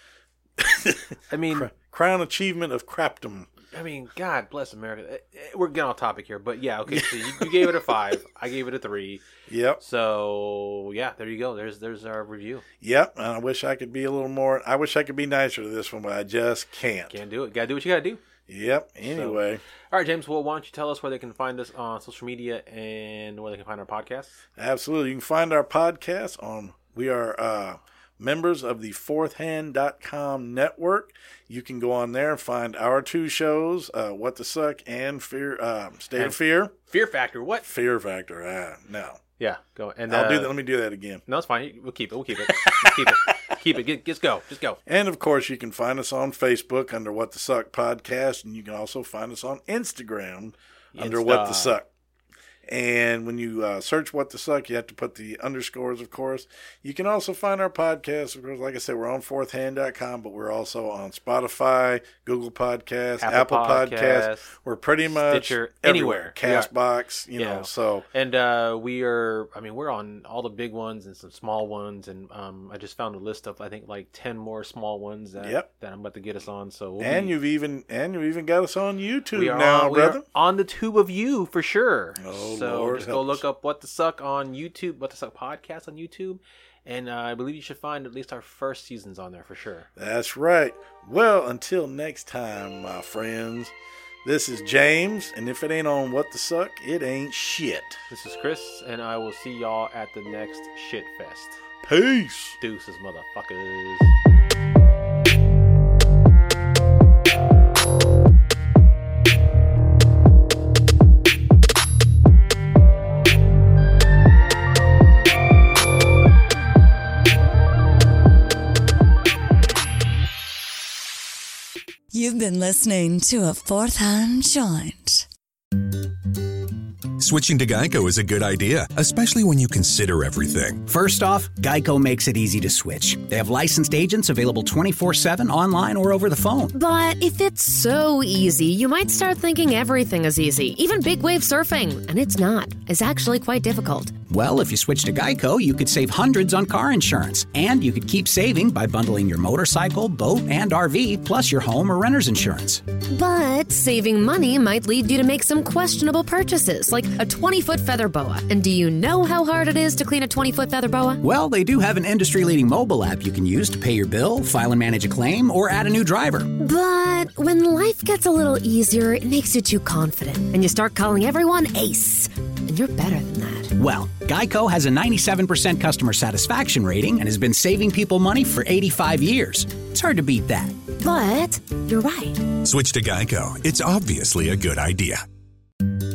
I mean, crown achievement of crapdom. I mean, God bless America. Eh, eh, We're getting off topic here, but yeah, okay. So you, you gave it a five. I gave it a three. Yep, So yeah, there you go. There's there's our review. yep. And I wish I could be a little more. I wish I could be nicer to this one, but I just can't. Can't do it. Gotta do what you gotta do. Yep. Anyway, All right, James. Well, why don't you tell us where they can find us on social media and where they can find our podcast? absolutely. You can find our podcast on. We are uh, members of the fourthhand.com network. You can go on there and find our two shows, uh, What the Suck and Fear, um, State And- of Fear, Fear Factor. What? Fear Factor. Ah, no, Yeah. Go and I'll do uh, that. Let me do that again. No, it's fine. We'll keep it. We'll keep it. Just keep it. Keep it. Get, just go. Just go. And of course, you can find us on Facebook under What the Suck Podcast, and you can also find us on Instagram under Insta. What the Suck. And when you uh, search What the Suck, you have to put the underscores, of course. You can also find our podcast. Of course, like I said, we're on fourthhand.com, but we're also on Spotify, Google Podcasts, Apple, Apple Podcasts. Podcasts, We're pretty much Stitcher, anywhere. We are. Castbox, you Yeah. know. So And uh, we are, I mean, we're on all the big ones and some small ones. And um, I just found a list of, I think, like 10 more small ones that, Yep. that I'm about to get us on. So we'll and be- you've even and you even got us on YouTube we are now, on, we are brother. on the tube of you for sure. Oh, so Lord just go help us. look up What the Suck on YouTube, What the Suck podcast on YouTube. And uh, I believe you should find at least our first seasons on there for sure. That's right. Well, until next time, my friends, this is James, and if it ain't on What the Suck, it ain't shit. This is Chris, and I will see y'all at the next Shit Fest. Peace. Deuces, motherfuckers. You've been listening to a fourth hand joint. Switching to Geico is a good idea, especially when you consider everything. First off, Geico makes it easy to switch. They have licensed agents available 24 7 online or over the phone. But if it's so easy, you might start thinking everything is easy, even big wave surfing. And it's not, it's actually quite difficult. Well, if you switch to Geico, you could save hundreds on car insurance. And you could keep saving by bundling your motorcycle, boat, and RV, plus your home or renter's insurance. But saving money might lead you to make some questionable purchases, like a 20 foot feather boa. And do you know how hard it is to clean a 20 foot feather boa? Well, they do have an industry leading mobile app you can use to pay your bill, file and manage a claim, or add a new driver. But when life gets a little easier, it makes you too confident, and you start calling everyone ace. And you're better than that. Well, Geico has a 97% customer satisfaction rating and has been saving people money for 85 years. It's hard to beat that. But you're right. Switch to Geico. It's obviously a good idea.